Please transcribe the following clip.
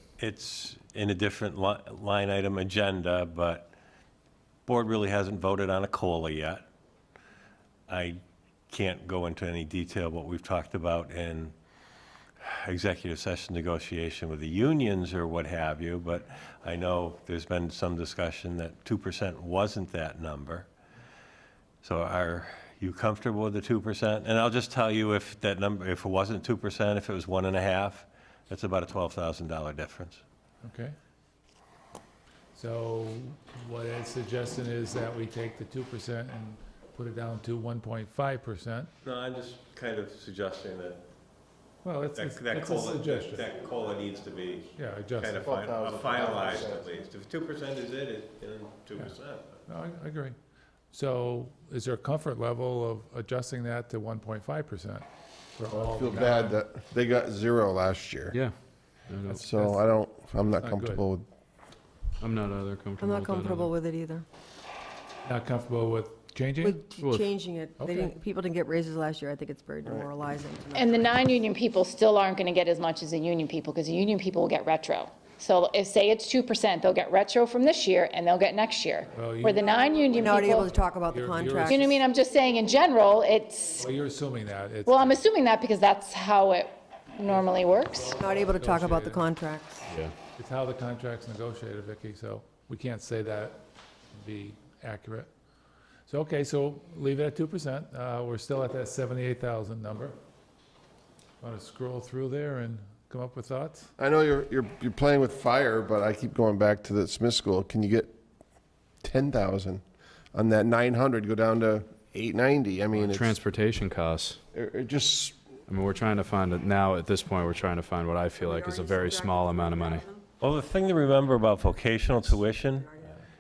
it's in a different li- line item agenda, but board really hasn't voted on a COLA yet. I can't go into any detail what we've talked about in executive session negotiation with the unions or what have you, but I know there's been some discussion that 2% wasn't that number. So are you comfortable with the 2%? And I'll just tell you if that number, if it wasn't 2%, if it was one and a half, that's about a $12,000 difference. Okay. So what Ed's suggesting is that we take the two percent and put it down to one point five percent. No, I'm just kind of suggesting that, Well, it's, it's it's a suggestion. COLA needs to be Yeah, adjusted. fin- uh, finalized at least. If 2% is it, then 2%. No, I, I agree. So is there a comfort level of adjusting that to one point five percent? I feel bad that they got zero last year. Yeah. I don't- That's- So I don't, I'm not not good. comfortable with, I'm not either comfortable I'm not with that either. comfortable with it either. Not comfortable with changing? it? With Well, if- changing it, Okay. they didn't, people didn't get raises last year, I think it's very demoralizing. to not- And the non-union people still aren't going to get as much as the union people, because the union people will get retro. So if, say it's 2%, they'll get retro from this year, and they'll get next year. Well, you- Where the non-union people, Not you know able what to talk about the You're- you're- contract. I mean? I'm just saying, in general, it's, Well, you're assuming that. It's, well, I'm assuming that because that's how it normally works. Not able to talk about the Negotiated. contracts. Yeah. it's how the contract's negotiated, Vicky, so we can't say that would be accurate. So, okay, so leave it at two percent. Uh, we're still at that seventy-eight thousand number. Want to scroll through there and come up with thoughts? I know you're, you're, you're playing with fire, but I keep going back to the Smith School. Can you get ten thousand on that nine hundred, go down to eight ninety? I mean, it's, Transportation costs. it it just, I mean, we're trying to find, it now at this point, we're trying to find what I feel like is a very small amount of money. Well, the thing to remember about vocational tuition